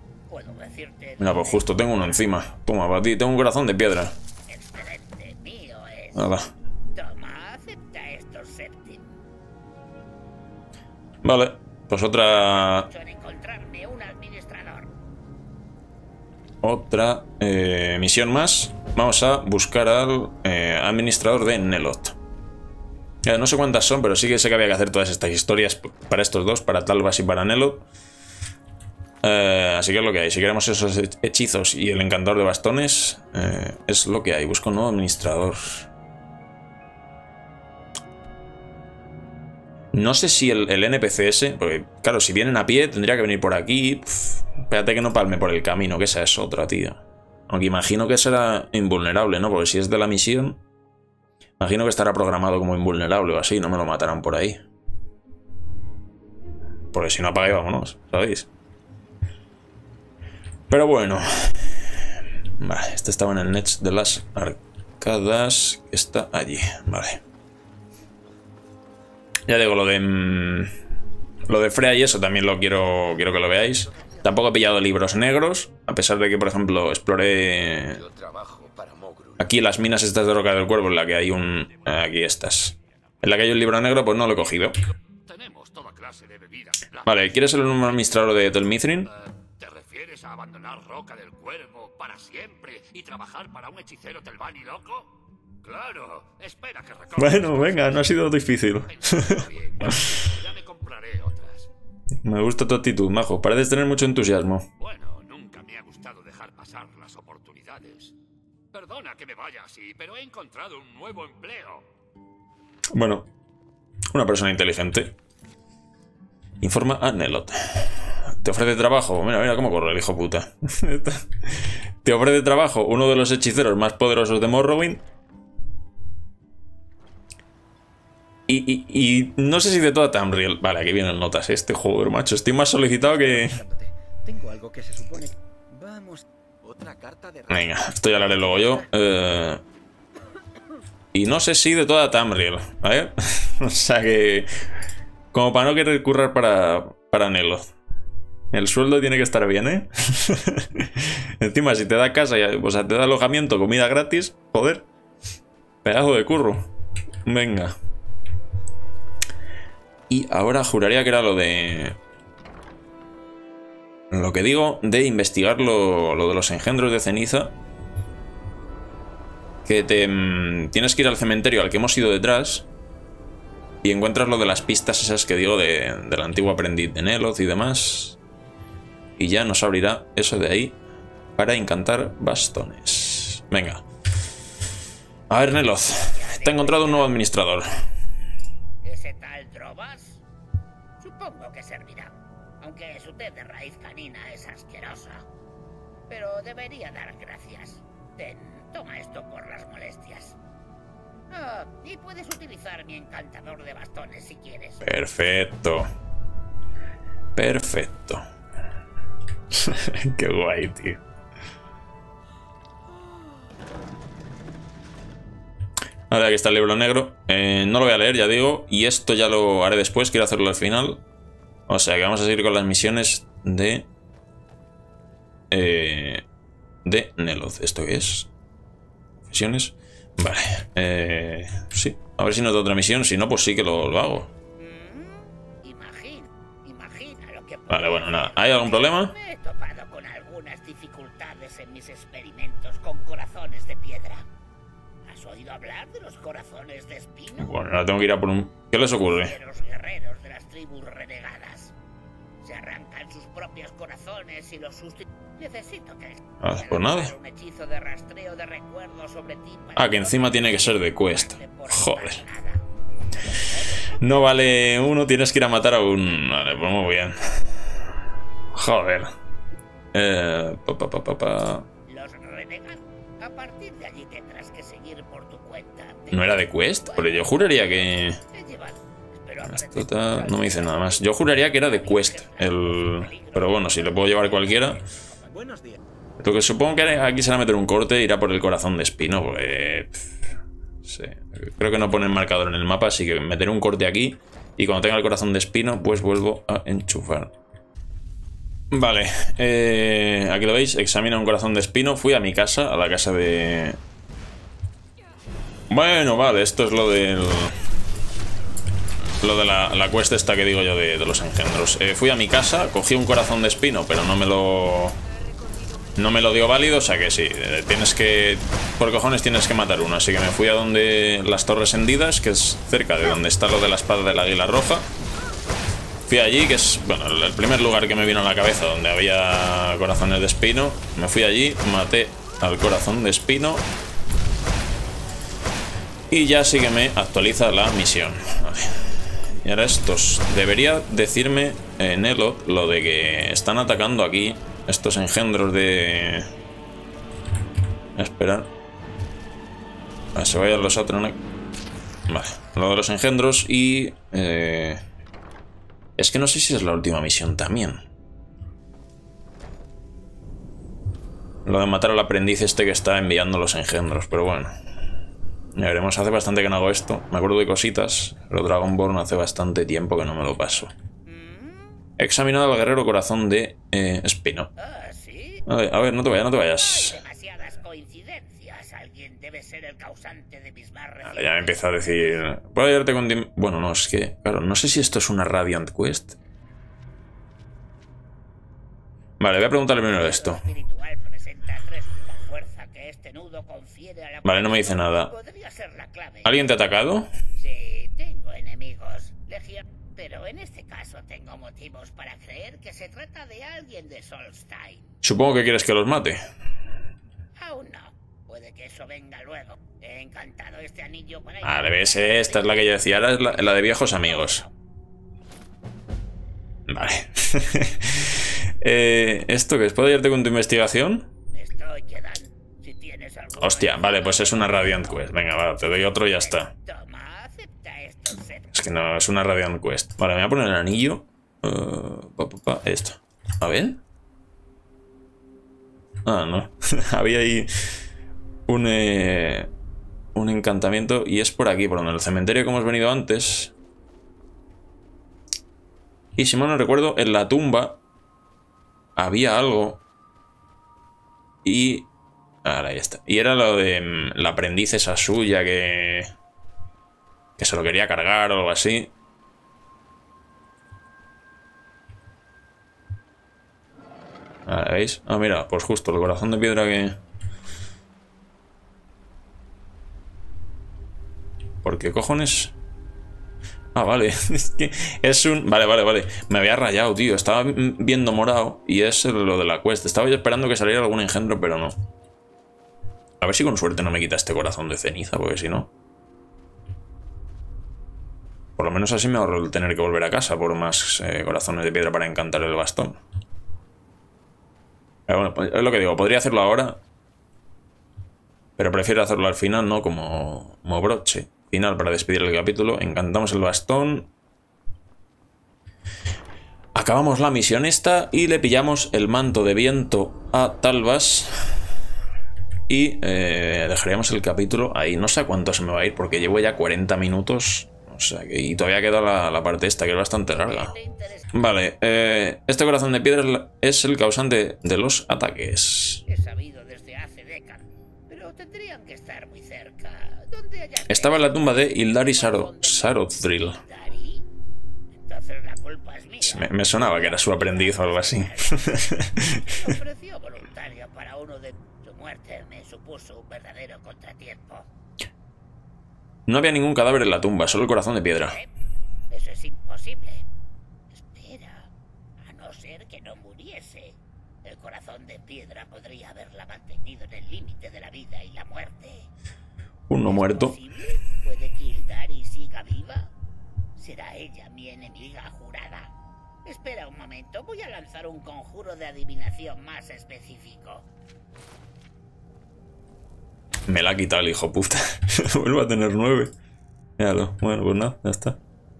Mira, pues justo tengo uno encima. Toma, para ti, tengo un corazón de piedra. Nada. Vale, pues otra... Otra eh, misión más. Vamos a buscar al eh, administrador de Nelot. no sé cuántas son, pero sí que sé que había que hacer todas estas historias para estos dos, para Talbas y para Nelot. Eh, así que es lo que hay. Si queremos esos hechizos y el encantador de bastones, es lo que hay. Busco un nuevo administrador. No sé si el, el NPC porque claro, si vienen a pie tendría que venir por aquí. espérate que no palme por el camino, que esa es otra, tío. Aunque imagino que será invulnerable, ¿no? Porque si es de la misión, imagino que estará programado como invulnerable o así, no me lo matarán por ahí. Porque si no apaga y vámonos, ¿sabéis? Pero bueno. Vale, este estaba en el Nets de las arcadas. Está allí, vale. Ya digo, lo de... Mm, lo de Freya y eso también lo quiero, quiero que lo veáis. Tampoco he pillado libros negros, a pesar de que, por ejemplo, exploré... Aquí las minas estas de Roca del Cuervo, en la que hay un... Aquí estas. En la que hay un libro negro, pues no lo he cogido. Vale, ¿quieres ser un administrador de Telmithrin? ¿Te refieres a abandonar Roca del Cuervo para siempre y trabajar para un hechicero telvani loco? Claro, espera que Bueno, venga, no ha sido difícil. ya me compraré otras. Me gusta tu actitud, Majo. Pareces tener mucho entusiasmo. Bueno, nunca me ha gustado dejar pasar las oportunidades. Perdona que me vaya así, pero he encontrado un nuevo empleo. Bueno, una persona inteligente. Informa a Nelot. Te ofrece trabajo. Mira, mira cómo corre el hijo puta. Te ofrece trabajo uno de los hechiceros más poderosos de Morrowind Y, no sé si de toda Tamriel. Vale, aquí vienen notas. Este juego, macho. Estoy más solicitado que. Tengo algo que se supone. Vamos. Otra carta de Venga, esto ya lo haré luego yo. Eh, y no sé si de toda Tamriel, ¿vale? o sea que... Como para no querer currar para, para Nelo. El sueldo tiene que estar bien, ¿eh? Encima, si te da casa, o sea, te da alojamiento, comida gratis, joder. Pedazo de curro. Venga. Y ahora juraría que era lo de... Lo que digo de investigar lo, de los engendros de ceniza. Que te... Mm, tienes que ir al cementerio al que hemos ido detrás. Y encuentras lo de las pistas esas que digo de, del antiguo aprendiz de Neloth y demás. Y ya nos abrirá eso de ahí para encantar bastones. Venga. A ver, Neloth. Te he encontrado un nuevo administrador. ¿Ese tal Drobas? Supongo que servirá. Aunque su té de raíz canina es asquerosa. Pero debería dar gracias. Ten, toma esto por las molestias. Ah, y puedes utilizar mi encantador de bastones si quieres. Perfecto. Perfecto. Qué guay, tío. Ahora aquí está el libro negro. Eh, no lo voy a leer, ya digo. Y esto ya lo haré después. Quiero hacerlo al final. O sea que vamos a seguir con las misiones de... Eh, de Neloth. ¿Esto qué es? Misiones. Vale. Eh, sí. A ver si nos da otra misión. Si no, pues sí que lo hago. Vale, bueno, nada. ¿Hay algún problema? Me he topado con algunas dificultades en mis experimentos con corazones de piedra. ¿Has oído hablar de los corazones de espino? Bueno, ahora tengo que ir a por un... ¿Qué les ocurre? Los guerreros de las tribus renegadas. Se arrancan sus propios corazones y los sustituyen. Necesito que... Ah, pues nada. Un hechizo de rastreo de recuerdos sobre ti para Ah, que encima tiene que ser de quest. Joder. No vale uno, tienes que ir a matar a un... Vale, pues muy bien. Joder. Eh, pa, pa, pa, pa, pa. Los renegan. A partir de allí tendrás que seguir por tu cuenta. ¿No era de quest? Pero yo juraría que... No me dice nada más. Yo juraría que era de quest. El... Pero bueno, si le puedo llevar cualquiera. Buenos días. Lo que supongo que aquí será meter un corte, irá por el corazón de espino, porque... sí. Creo que no pone el marcador en el mapa, así que meteré un corte aquí. Y cuando tenga el corazón de espino, pues vuelvo a enchufar. Vale, eh, aquí lo veis, examina un corazón de espino. Fui a mi casa, a la casa de... Bueno, vale, esto es lo del... Lo de la, la cuesta esta que digo yo de, de los engendros. Eh, fui a mi casa, cogí un corazón de espino, pero no me lo... No me lo dio válido, o sea que sí, eh, tienes que... Por cojones tienes que matar uno, así que me fui a donde las torres hendidas, que es cerca de donde está lo de la espada del águila roja. Fui allí, que es, bueno, el primer lugar que me vino a la cabeza donde había corazones de espino. Me fui allí, maté al corazón de espino. Y ya sí que me actualiza la misión. Y ahora estos. Debería decirme eh, Nelo lo de que están atacando aquí estos engendros de... Esperar. A que se vayan los Atronak. Vale. Lo de los engendros y... eh, Es que no sé si es la última misión también. Lo de matar al aprendiz este que está enviando los engendros, pero bueno. Ya veremos, hace bastante que no hago esto. Me acuerdo de cositas, pero Dragonborn hace bastante tiempo que no me lo paso. He examinado al guerrero corazón de eh, Espino. Ah, sí. A ver, a ver, no te vayas, no te vayas. Demasiadas coincidencias. Alguien debe ser el causante de mis más Vale, ya me empieza a decir... ¿Puedo ayudarte con... Bueno, no, es que... Claro, no sé si esto es una Radiant Quest. Vale, voy a preguntarle primero esto. este Vale, no me dice nada. ¿Alguien te ha atacado? Sí, tengo enemigos. Legión. Pero en este caso tengo motivos para creer que se trata de alguien de Solstein. Supongo que quieres que los mate. Aún no. Puede que eso venga luego. He encantado este anillo para... Vale, ves, esta es la que yo decía. Ahora es la, la de viejos amigos. Vale. eh, ¿Esto qué es? ¿Puedo ayudarte con tu investigación? Estoy quedando. Si tienes algo... Hostia, vale, pues es una Radiant Quest. Venga, va, te doy otro y ya está. Toma, acepta esto. Seth. Es que no, es una Radiant Quest. Vale, me voy a poner el anillo. Pa, esto. A ver. Ah, no. Había ahí un, eh, un encantamiento y es por aquí, por donde el cementerio que hemos venido antes. Y si mal no recuerdo, en la tumba había algo. Y... Ahora ya está. Y era lo de mm, la aprendiz esa suya que... Que se lo quería cargar o algo así. Ahora, ¿Veis? Ah, mira, pues justo el corazón de piedra que... ¿Por qué cojones? Ah, vale. Es que es un... Vale, vale, vale. Me había rayado, tío. Estaba viendo morado y es lo de la quest. Estaba yo esperando que saliera algún engendro, pero no. A ver si con suerte no me quita este corazón de ceniza, porque si no... Por lo menos así me ahorro el tener que volver a casa por más eh, corazones de piedra para encantar el bastón. Pero bueno, pues, es lo que digo, podría hacerlo ahora. Pero prefiero hacerlo al final, ¿no? Como, como broche final para despedir el capítulo. Encantamos el bastón. Acabamos la misión esta y le pillamos el manto de viento a Talvas. Y eh, dejaríamos el capítulo ahí. No sé cuánto se me va a ir porque llevo ya 40 minutos. O sea que, y todavía queda la, parte esta que es bastante larga. Vale, eh, este corazón de piedra es el causante de los ataques. Estaba en la tumba de Ildari Sarodril. La. Me, me, sonaba que era su aprendiz o algo así. ofreció voluntario para uno de su muerte me supuso un verdadero contratiempo. No había ningún cadáver en la tumba, solo el corazón de piedra. Eso es imposible. Espera, a no ser que no muriese. El corazón de piedra podría haberla mantenido en el límite de la vida y la muerte. Un no muerto. ¿Puede que Ildari siga viva? ¿Será ella mi enemiga jurada? Espera un momento, voy a lanzar un conjuro de adivinación más específico. Me la ha quitado el hijo puta. Vuelvo a tener nueve. Míralo. Bueno, pues nada, ya está.